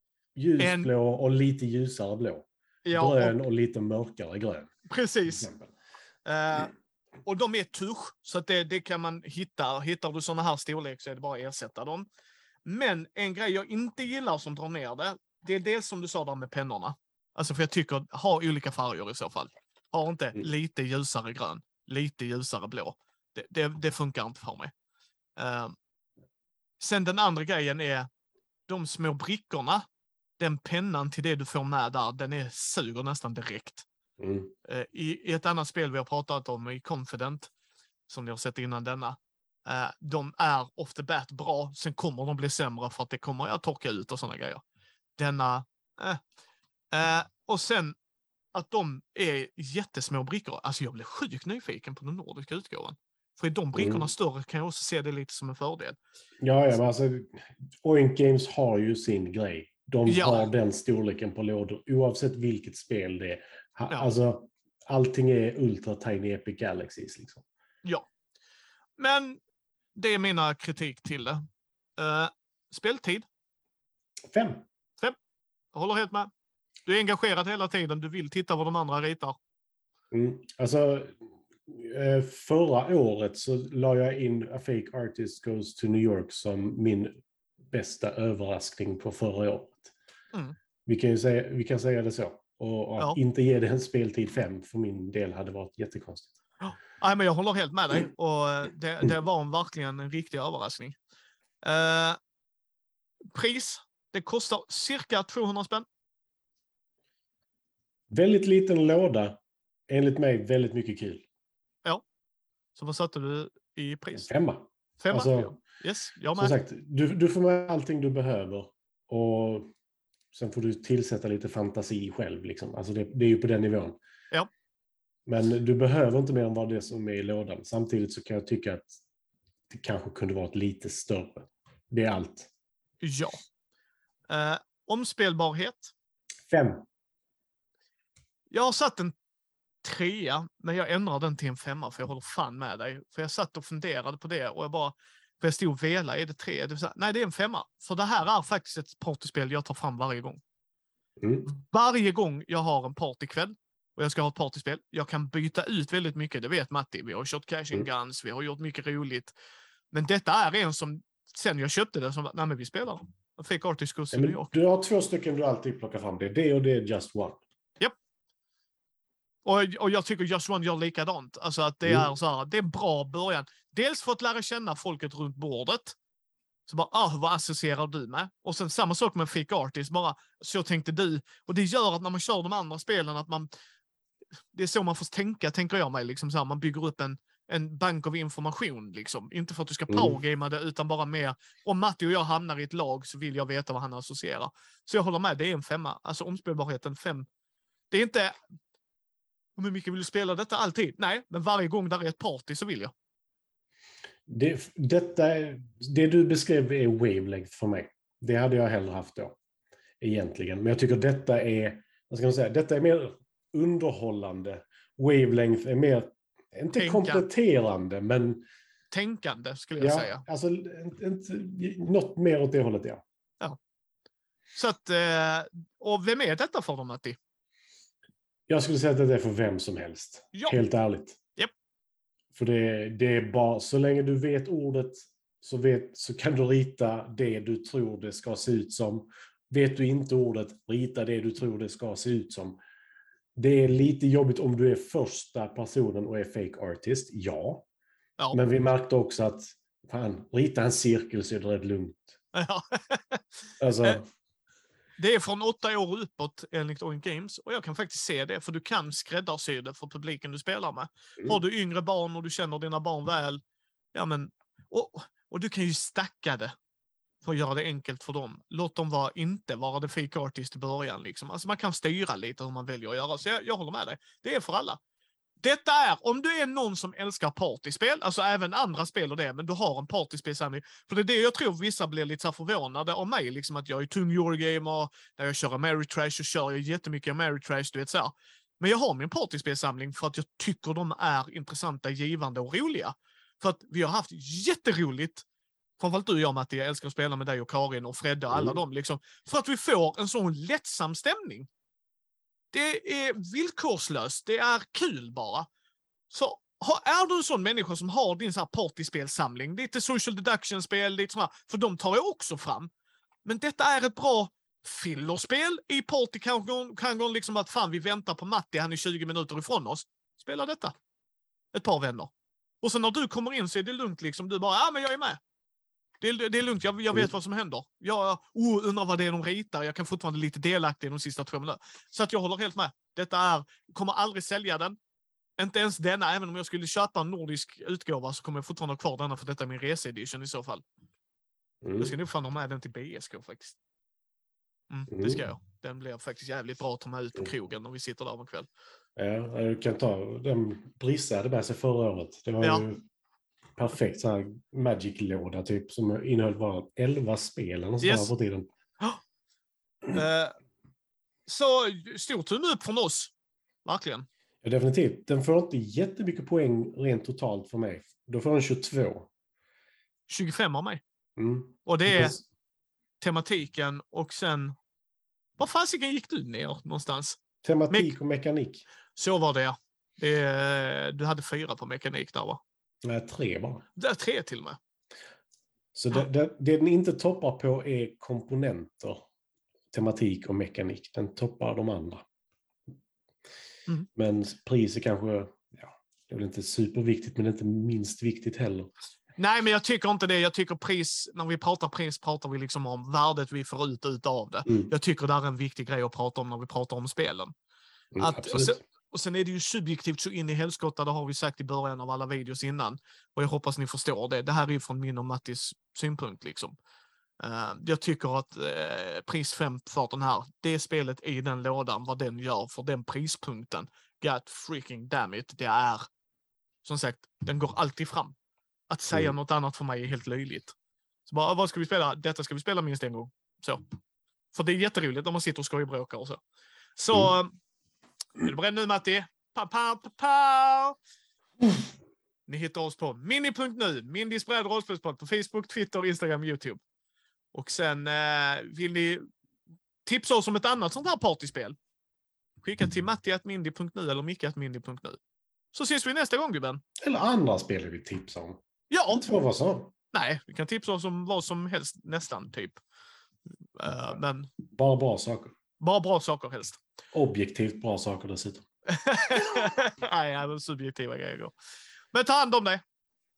ljusblå och lite ljusare blå. Ja, grön och, och lite mörkare grön. precis. exempel. Och de är tusch, så att det, det kan man hitta. Hittar du sådana här storlek så är det bara att ersätta dem. Men en grej jag inte gillar som drar ner det, det är dels som du sa där med pennorna. Alltså för jag tycker, ha olika färger i så fall. Ha inte Mm. lite ljusare grön, lite ljusare blå. Det, det, det funkar inte för mig. Eh, sen den andra grejen är de små brickorna. Den pennan till det du får med där, den är suger nästan direkt. Mm. Eh, I, I ett annat spel vi har pratat om, i Confident, som ni har sett innan denna, eh, de är off the bat bra, sen kommer de bli sämre för att det kommer att torka ut och sådana grejer. Denna, eh. Eh, och sen att de är jättesmå brickor. Alltså jag blev sjukt nyfiken på den nordiska utgåvan. För är de brickorna Mm. större kan jag också se det lite som en fördel. Ja, ja, men alltså Oink Games har ju sin grej. De Ja. har den storleken på lådor oavsett vilket spel det är. Ha, Ja. Alltså, allting är Ultra Tiny Epic Galaxies. Liksom. Ja. Men det är mina kritik till det. Eh, speltid. Fem. Jag håller helt med. Du är engagerad hela tiden. Du vill titta vad de andra ritar. Mm. Alltså, eh, förra året så la jag in A Fake Artist Goes to New York som min bästa överraskning på förra året. Mm. Vi, kan säga, vi kan säga det så. Och att Ja. inte ge det en speltid fem för min del hade varit jättekonstigt. Nej, men jag håller helt med dig. Och eh, det, det var en, verkligen en riktig överraskning. Eh, pris. Det kostar cirka 200 spänn. Väldigt liten låda. Enligt mig väldigt mycket kul. Så vad satte du i pris? Femma. Femma? Alltså, yes, jag Som med. sagt, du, du får med allting du behöver. Och sen får du tillsätta lite fantasi själv. Liksom. Alltså det, det är ju på den nivån. Ja. Men du behöver inte mer än vad det som är i lådan. Samtidigt så kan jag tycka att det kanske kunde varit lite större. Det är allt. Ja. Eh, omspelbarhet. Fem. Jag har satt en trea, men jag ändrar den till en femma för jag håller fan med dig. För jag satt och funderade på det och jag bara, för jag stod och velade, är det tre? Det här? Nej, det är en femma. För det här är faktiskt ett partyspel jag tar fram varje gång. Mm. Varje gång jag har en partykväll och jag ska ha ett partyspel, jag kan byta ut väldigt mycket, det vet Matti. Vi har kört Cash and Guns, vi har gjort mycket roligt. Men detta är en som, sen jag köpte det, som nej men vi spelar. Jag fick Artist to Ja, New York. du har två stycken du alltid plockar fram. Det är det och det är Just One. Och, och jag tycker Just One gör likadant. Alltså att det Mm. är så här, det är bra början. Dels för att lära känna folket runt bordet. Så bara, ah, vad associerar du med? Och sen samma sak med Fake Artist, bara, så tänkte du. Och det gör att när man kör de andra spelen, att man... Det är så man får tänka, tänker jag mig. Liksom så här, man bygger upp en, en bank av information. Liksom. Inte för att du ska Mm. powergamea det, utan bara mer, om Matti och jag hamnar i ett lag så vill jag veta vad han associerar. Så jag håller med, det är en femma. Alltså omspelbarheten fem. Det är inte, hur mycket vill du spela detta alltid? Nej, men varje gång där är ett party så vill jag. Det, detta, det du beskrev är wavelength för mig. Det hade jag hellre haft då. Egentligen. Men jag tycker detta är, vad ska man säga, detta är mer underhållande. Wavelength är mer, inte Tänka. kompletterande, men Tänkande skulle jag ja, säga. alltså, inte, något mer åt det hållet, ja. Så att, eh, och vem är detta för dem, Matti? Jag skulle säga att det är för vem som helst. Ja. Helt ärligt. För det, det är bara, så länge du vet ordet så, vet, så kan du rita det du tror det ska se ut som. Vet du inte ordet, rita det du tror det ska se ut som. Det är lite jobbigt om du är första personen och är fake artist, ja. Ja. Men vi märkte också att, fan, rita en cirkel så är det rätt lugnt. Ja. Alltså, Eh, Det är från åtta år uppåt enligt Oink Games och jag kan faktiskt se det för du kan skräddarsy det för publiken du spelar med. Mm. Har du yngre barn och du känner dina barn väl, ja men, och, och du kan ju stacka det för att göra det enkelt för dem. Låt dem vara, inte vara the fake artist i början. Liksom. Alltså man kan styra lite hur man väljer att göra. Så jag, jag håller med dig. Det är för alla. Detta är, om du är någon som älskar partyspel, alltså även andra spel och det, men du har en partyspelsamling. För det är det jag tror vissa blir lite så förvånade av mig, liksom att jag är tung Eurogamer, när jag kör Ameritrash så kör jag jättemycket Ameritrash, du vet så här. Men jag har min partyspelsamling för att jag tycker de är intressanta, givande och roliga. För att vi har haft jätteroligt, framförallt du och jag Matti, jag älskar att spela med dig och Karin och Fredde och alla Mm. dem, liksom, för att vi får en sån lättsam stämning. Det är villkorslöst, det är kul bara. Så är du en sån människa som har din så här partyspelsamling, lite social deduction-spel, lite sådana, för de tar jag också fram. Men detta är ett bra fillerspel i partykangon, liksom att fan vi väntar på Matti, han är 20 minuter ifrån oss. Spela detta. Ett par vänner. Och sen när du kommer in så är det lugnt liksom, du bara, ja men jag är med. Det är, det är lugnt, jag, jag vet Mm. vad som händer. Jag oh, undrar vad det är de ritar, jag kan fortfarande lite delaktig i de sista två minuterna. Så att jag håller helt med. Detta är, kommer aldrig sälja den. Inte ens denna, även om jag skulle köpa en nordisk utgåva så kommer jag fortfarande ha kvar denna för detta är min reseedition i så fall. mm. Jag ska nog fan ha med den till BSK faktiskt. Mm, det ska Mm. jag. Den blir faktiskt jävligt bra att ta med ut på krogen när vi sitter där om en kväll. Ja, du kan ta den Brisse hade med sig förra året. Det var Ja. ju perfekt så här Magic-låda typ som innehöll bara 11 spel eller Yes. på tiden. Eh, så stor tumme upp från oss. Verkligen. Ja, definitivt. Den får inte jättemycket poäng rent totalt för mig. Då får den 22. 25 av mig. Mm. Och det är tematiken och sen... Var fasiken gick du ner någonstans? Tematik och mekanik. Så var det ja. är- Du hade fyra på mekanik där va? Nej, tre bara. Det är tre till och med. Så det, det, det den inte toppar på är komponenter, tematik och mekanik. Den toppar de andra. Mm. Men priset kanske, ja, det är väl inte superviktigt, men inte minst viktigt heller. Nej, men jag tycker inte det. Jag tycker pris, när vi pratar pris pratar vi liksom om värdet vi får ut utav det. Mm. Jag tycker det är en viktig grej att prata om när vi pratar om spelen. Mm, Att- absolut. Och sen är det ju subjektivt så in i helskotta, det har vi sagt i början av alla videos innan. Och jag hoppas ni förstår det. Det här är ju från min och Mattis synpunkt liksom. Eh, jag tycker att uh, pris 5 för den här, det spelet i den lådan, vad den gör för den prispunkten. God freaking damn it, det är som sagt, den går alltid fram. Att säga Mm. något annat för mig är helt löjligt. Så bara, vad ska vi spela? Detta ska vi spela minst en gång. Så. För det är jätteroligt när man sitter och skojbråkar och så. Så, är du beredd nu Matti? Pa, pa, pa, pa. Ni hittar oss på mini.nu, Mindys bräd rollspelspodd på Facebook, Twitter, Instagram, Youtube. Och sen eh, vill ni tipsa oss om ett annat sånt här partyspel? Skicka till matti.mindy.nu eller micke.mindy.nu. Så ses vi nästa gång gubben. Eller andra spel vi vill tipsa om. Ja, Inte vad så. nej, vi kan tipsa oss om vad som helst nästan typ. Eh, men Bara bra saker. bara bra saker helst. Objektivt bra saker dessutom. nej, subjektiva grejer. Men ta hand om dig.